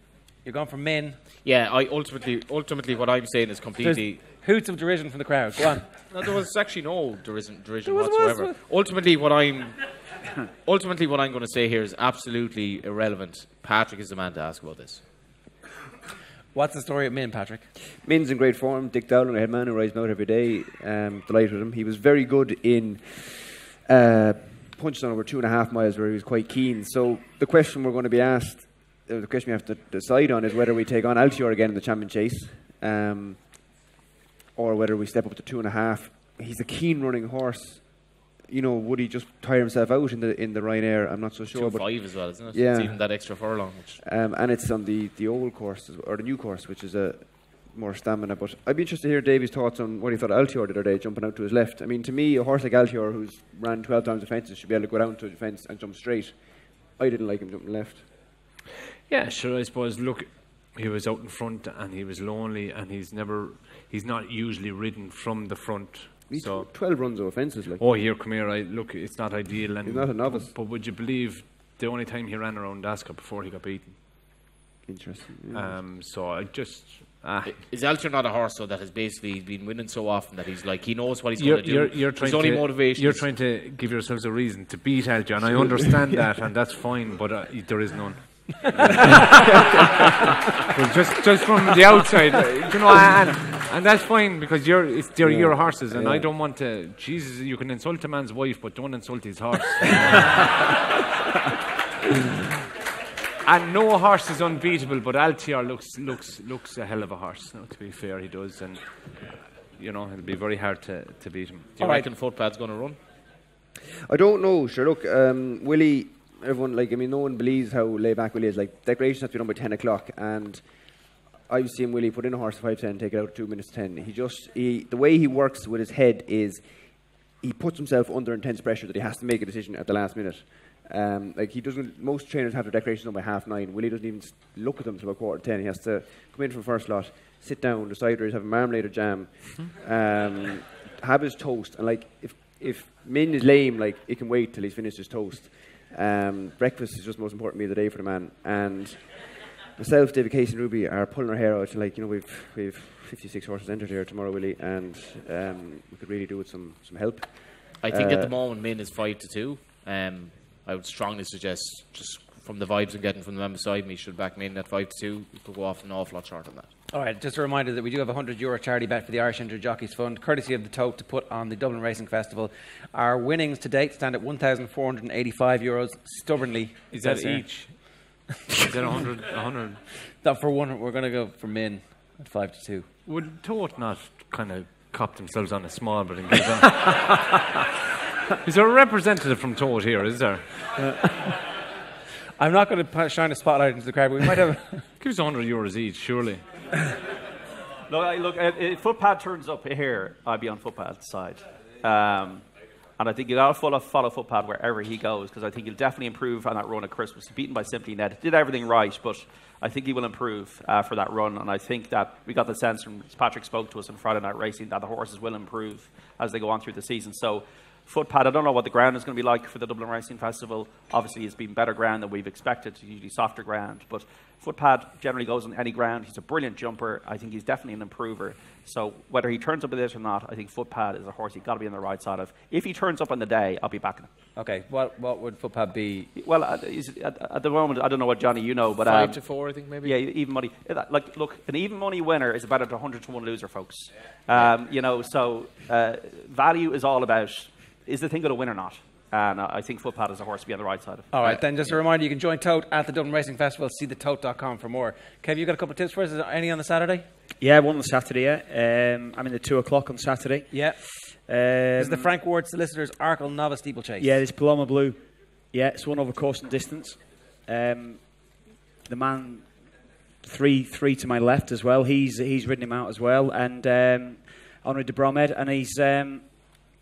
You're going for men. Yeah, I ultimately, ultimately, what I'm saying is There's completely. hoots of derision from the crowd. Go on. No, there was actually no derision, derision was- whatsoever. was- Ultimately, what I'm, ultimately, what I'm going to say here is absolutely irrelevant. Patrick is the man to ask about this. What's the story of Min, Patrick? Min's in great form. Dick Dowling, head man, who rides out every day. Um, delighted with him. He was very good in uh, punching on over two and a half miles, where he was quite keen. So the question we're going to be asked, uh, the question we have to decide on, is whether we take on Altior again in the champion chase, um, or whether we step up to two and a half. He's a keen running horse. You know, would he just tire himself out in the in the Ryanair? I'm not so sure. Two but five as well, isn't it? Yeah. It's even that extra furlong. Which, um, and it's on the, the old course as- or the new course, which is a more stamina. But I'd be interested to hear Davy's thoughts on what he thought of Altior the other day, jumping out to his left. I mean, to me, a horse like Altior, who's ran 12 times the fences, should be able to go down to the fence and jump straight. I didn't like him jumping left. Yeah, sure. I suppose. Look, he was out in front and he was lonely, and he's never. He's not usually ridden from the front. He's So. 12 runs of fences. Like. Oh, here, come here. I look. It's not ideal, and He's not a novice. But, but would you believe the only time he ran around Ascot before he got beaten? Interesting. yeah. Um, so I just. Ah, is Altior not a horse though that has basically been winning so often that he's like he knows what he's going to do. you're, you're trying His only to, motivation. You're is- trying to give yourselves a reason to beat Altior. and I understand that, and that's fine, but uh, there is none. well, just just from the outside, you know, and, and that's fine because you're it's, they're Yeah, your horses, and I don't want to. Jesus, you can insult a man's wife, but don't insult his horse. and no horse is unbeatable, but Altior looks looks looks a hell of a horse. Now, to be fair, he does, and you know it'll be very hard to, to beat him. Do you All right. reckon Footpad's going to run? I don't know. Sure, look, um, Willie. Everyone like I mean, no one believes how laid back Willie is. Like decorations have to be done by ten o'clock, and I've seen Willie put in a horse at five ten, take it out at two minutes ten. He just he the way he works with his head is he puts himself under intense pressure that he has to make a decision at the last minute. Um, like he doesn't. Most trainers have their decorations done by half nine. Willie doesn't even look at them till about quarter to ten. He has to come in from first lot, sit down, decide whether he's having marmalade or jam, um, have his toast, and like if if Min is lame, like it can wait till he's finished his toast. Um, breakfast is just the most important meal of the day for the man. And myself, David Casey, and Ruby are pulling our hair out. and, Like you know, we've we've 56 horses entered here tomorrow, Willie, and um, we could really do with some some help. I think at Uh, the moment Min is five to two. Um, I would strongly suggest just from the vibes I'm getting from the man beside me, should back Min at five to two. We could go off an awful lot short on that. All right, just a reminder that we do have a 100 euro charity bet for the Irish Injured Jockeys Fund, courtesy of the Tote to put on the Dublin Racing Festival. Our winnings to date stand at 1,485 euros, stubbornly. Is that Yes, sir. each? Is that 100? 100? That for one, we're going to go for Min at 5 to 2. Would Tote not kind of cop themselves on a small but give on? Is there a representative from Tote here, is there? I'm not going to shine a spotlight into the crowd, but we might have. Give us 100 euros each, surely. Look, I- look if, if Footpad turns up here, I'll be on Footpad's side. Um, and I think you got to follow, follow Footpad wherever he goes because I think he'll definitely improve on that run at Christmas. Beaten by Simply Ned. Did everything right, but I think he will improve uh, for that run. And I think that we got the sense from Patrick spoke to us on Friday Night Racing that the horses will improve as they go on through the season. So Footpad, I don't know what the ground is going to be like for the Dublin Racing Festival. Obviously, it's been better ground than we've expected, usually softer ground. But Footpad generally goes on any ground. He's a brilliant jumper. I think he's definitely an improver. So whether he turns up with it or not, I think Footpad is a horse he's got to be on the right side of. If he turns up on the day, I'll be backing him. Okay, what, what would Footpad be? Well, at, at, at the moment, I don't know what Johnny you know, but Five um, to four, I think maybe. yeah, even money. uh, Like, look, an even money winner is than a hundred to one loser, folks. Um, you know, so uh, value is all about is the thing going to win or not. And uh, I think Footpad is a horse to be on the right side of. All right, then just a reminder you can join Tote at the Dublin Racing Festival. See the tote.com for more. Kev, you got a couple of tips for us? Is there any on the Saturday? Yeah, one on the Saturday. Yeah, um, I'm in the two o'clock on Saturday. Yeah. Um, This is the Frank Ward Solicitors Arkle Novice Steeplechase. Yeah, this Paloma Blue. Yeah, it's one over course and distance. Um, the man three three to my left as well. He's he's ridden him out as well, and um, Henry de Bromhead, and he's um,